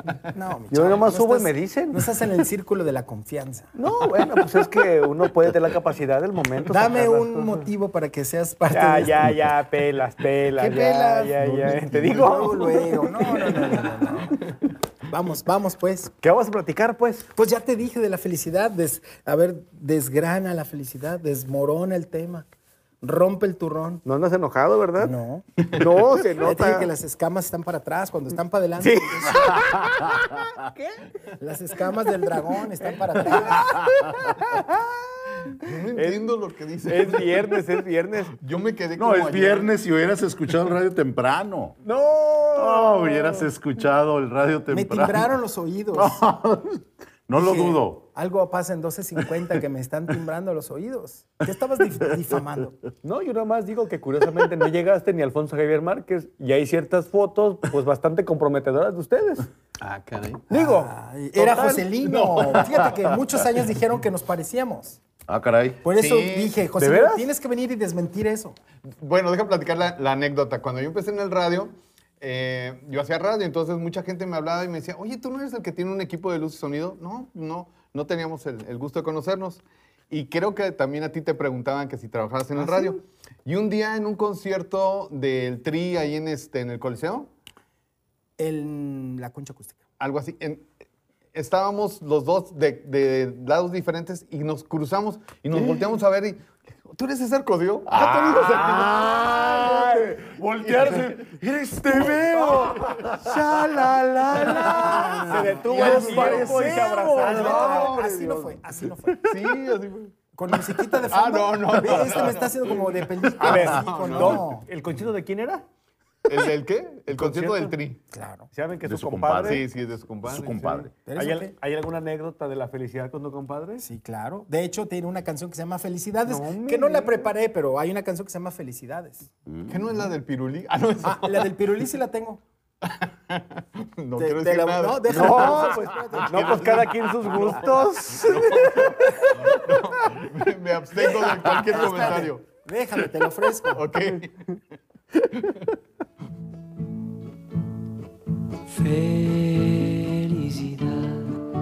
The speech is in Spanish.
No, mi Yo chavo, nomás subo y estás- me dicen. No estás en el círculo de la confianza. No, bueno, pues es que uno puede tener la capacidad del momento. Dame sacar las un cosas. motivo para que seas parte Ya, de ya, ya, pelas, pelas. ¿Qué ya, pelas? Ya, ya, Te Luego, digo. luego. No, no, no, no, no, no. Vamos, vamos, pues. ¿Qué vamos a platicar, pues? Pues ya te dije de la felicidad. des- a ver, desgrana la felicidad, desmorona el tema, rompe el turrón. No andas enojado, ¿verdad? No. No, se Ya te dije ¿Ah? nota. que las escamas están para atrás cuando están para adelante. pues. Sí. Las escamas del dragón están para atrás. No entiendo lo que dice. Es viernes, es viernes. Yo me quedé No, como es ayer. viernes y hubieras escuchado el radio temprano. No. No, Oh, hubieras escuchado el radio Me temprano. timbraron los oídos. No lo Dije, dudo. Algo pasa en 12.50 que me están timbrando los oídos. ¿Qué estabas dif- difamando? No, yo nada más digo que curiosamente no llegaste ni Alfonso Javier Márquez y hay ciertas fotos pues bastante comprometedoras de ustedes. Ah, caray. Digo, Ay, era total, Joselino. Fíjate que muchos años dijeron que nos parecíamos. Ah, caray. Por eso Sí, dije, ¿de Joselino, veras? tienes que venir y desmentir eso. Bueno, deja platicar la, la anécdota. Cuando yo empecé en el radio, eh, yo hacía radio, entonces mucha gente me hablaba y me decía, oye, ¿tú no eres el que tiene un equipo de luz y sonido? No, no, no teníamos el, el gusto de conocernos. Y creo que también a ti te preguntaban que si trabajabas en el radio. Y un día en un concierto del Tri ahí en, este, en el Coliseo, En la concha acústica. algo así. en- estábamos los dos de, de lados diferentes y nos cruzamos y nos volteamos a ver y, ¿Tú eres César Codío? ¡Ah! Voltearse. ¡Eres te veo! ¡Sha, la, la, la! Se detuvo el Nos tiempo y se parecemos. abrazaron. No, hombre, así no Dios. fue, así no fue. Sí, así fue. Con musiquita de fondo. Ah, no, no, no, Este me está haciendo como de película. A ver, así, con- Don, no. ¿el concierto de quién era? ¿El del qué? El concierto del Tri. Claro. ¿Saben que De su, su compadre? Sí, sí, es de su compadre. Su compadre. Pero ¿Hay, eso al- qué? hay alguna anécdota de la felicidad con tu compadre? Sí, claro. De hecho, tiene una canción que se llama Felicidades, No me que no la digas. preparé, pero hay una canción que se llama Felicidades. sí. ¿Qué no es la Mm. del Pirulí? Ah, no, es- Ah, la del pirulí sí la tengo. no Te- quiero te decir la- nada. No, déjala. No, pues, espérate. no, pues cada quien sus gustos. Me- Me abstengo de cualquier comentario. Déjame, te lo ofrezco. Ok. Felicidad,